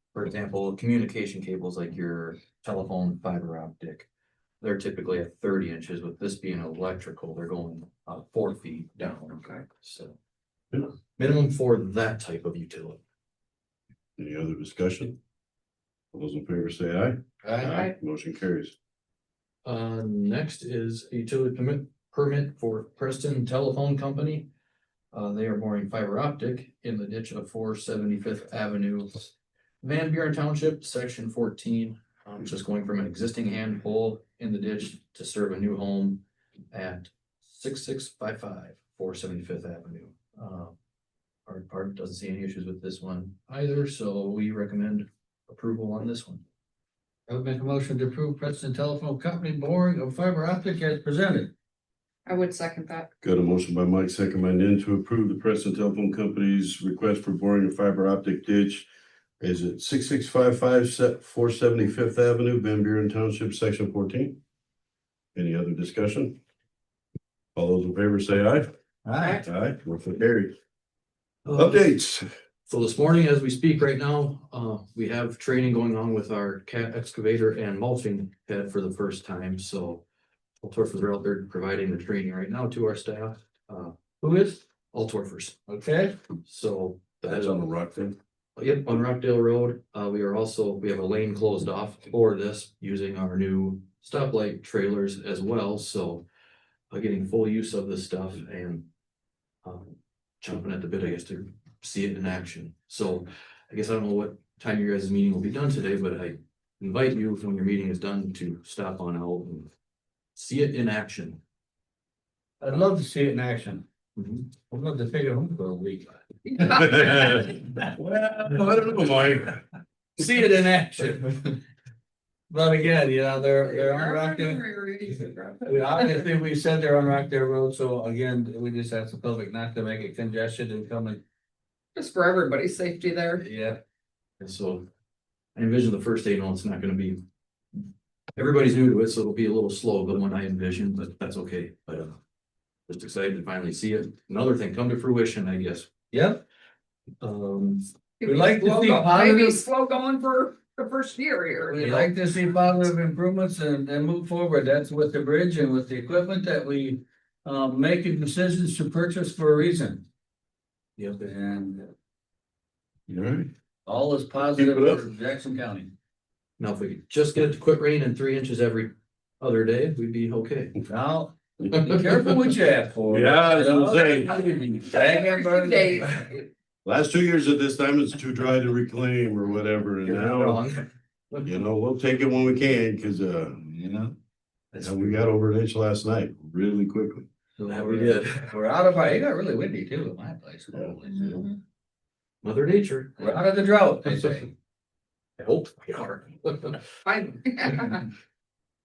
For example, communication cables like your telephone fiber optic. They're typically at thirty inches, with this being electrical, they're going uh four feet down, Okay. so. Minimum for that type of utility. Any other discussion? All those in favor say aye. Motion carries. Uh, next is a utility permit, permit for Preston Telephone Company. Uh, they are boring fiber optic in the ditch of four seventy-fifth Avenue. Van Buren Township, section fourteen, um, just going from an existing hand pole in the ditch to serve a new home at 6655 475th Avenue. Uh, Our part doesn't see any issues with this one either, so we recommend approval on this one. I would make a motion to approve Preston Telephone Company boring of fiber optic as presented. I would second that. Got a motion by Mike, second by Nan to approve the Preston Telephone Company's request for boring a fiber optic ditch. Is it six six five five set four seventy fifth Avenue, Van Buren Township, section fourteen? Any other discussion? All those in favor say aye. Aye. Aye. Motion carries. Updates. So this morning, as we speak right now, uh, we have training going on with our cat excavator and mulching head for the first time, so. Altorfers are out there providing the training right now to our staff, uh, Who is? Altorfers, Okay, so. that That's is on the rock then. Yep, on Rockdale Road, uh, we are also, we have a lane closed off for this using our new stoplight trailers as well, so. Uh, getting full use of this stuff and. Um, chomping at the bit, I guess, to see it in action, so I guess I don't know what time your guys' meeting will be done today, but I. Invite you when your meeting is done to stop on out and see it in action. I'd love to see it in action. Mhm. I'd love to take it home for a week. Well, I don't know, Mike. See it in action. But again, you know, they're, they're on Rockdale, we obviously, we said they're on Rockdale Road, so again, we just asked the public not to make it congested and come and, Just for everybody's safety there. yeah. And so I envision the first day, no, it's not gonna be. Everybody's new to it, so it'll be a little slow, but when I envision, but that's okay, but uh. Just excited to finally see it. Another thing come to fruition, I guess. Yep, Um, We like to see Maybe positive- slow going for the first year here. we'd like to see positive improvements and, and move forward. That's with the bridge and with the equipment that we um, making decisions to purchase for a reason. yeah, but And All right. all is Keep it up. positive for Jackson County. now if we could just get it to quit raining three inches every other day, we'd be okay. Now, be careful what you ask for. Yeah, I was gonna say. Dang it, Every few days. brother. Last two years at this time, it's too dry to reclaim or whatever, and You're not now, wrong. you know, we'll take it when we can, cause uh, You know, yeah, we got over an inch last night really quickly. Yeah, we did. we're out of, our- it got really windy too at my place. Holy shit. Mhm. Mother nature. We're out of the drought, they say. I hope we are. Fine.